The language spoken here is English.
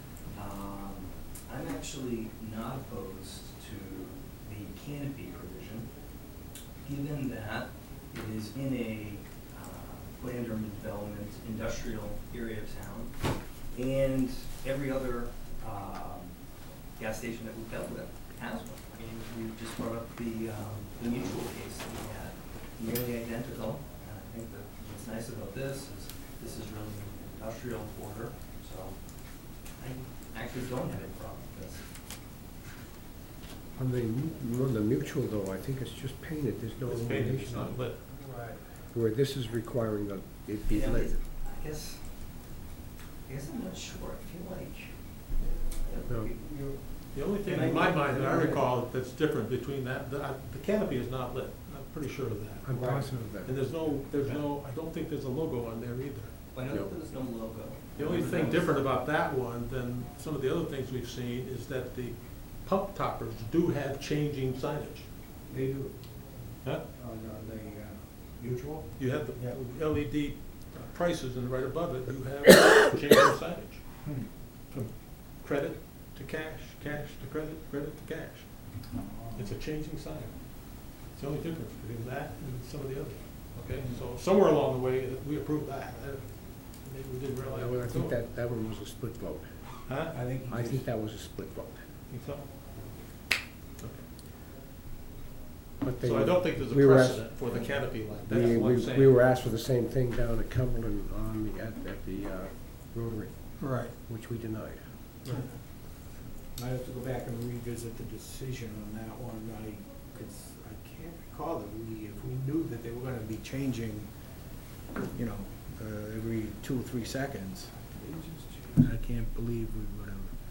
Um, actually not opposed to the canopy provision, given that it is in a uh, land urban development industrial area of town, and every other um, gas station that we've dealt with has one. I mean, we just brought up the, um, the mutual case that we had, nearly identical. And I think that what's nice about this is, this is really an industrial quarter, so I actually don't have a problem with this. On the, mu- on the mutual though, I think it's just painted, there's no It's painted, it's illumination. on not lit. Right. it. Where this is requiring that it be You know, lit. it's- I guess, I guess I'm not sure, I feel like, uh, No. you- you're, The only thing in my mind that I recall that's different between that, the I- the canopy is not lit, I'm pretty sure of that. I'm positive of And that. there's no, there's no, I don't think there's a logo on there either. I know No. there's no logo. The only thing There's- different about that one than some of the other things we've seen is that the pump toppers do have changing signage. They uh, do, Huh? on, on the uh, mutual? You have Yeah. the LED prices and right above it, you have changing signage. Hmm. From credit to cash, cash to credit, credit to cash. It's a changing sign. It's the only difference between that and some of the others, okay? Hmm. So somewhere along the way, we approved that. I- Maybe we didn't realize. That we one- I were think doing. that, that one was a split vote. Huh? I think. I think that was a split vote. Think so? Okay. But they So I were- don't think there's a we were asked- precedent for the canopy line, we- that's what I'm we- saying. We were asked for the same thing down at Cumberland on the, at, at the uh, Rotary, Right. which we denied. Might have to go back and revisit the decision on that one, I, cause I can't recall that we, if we knew that they were gonna be changing, you know, uh, every two or three seconds. I can't believe we would have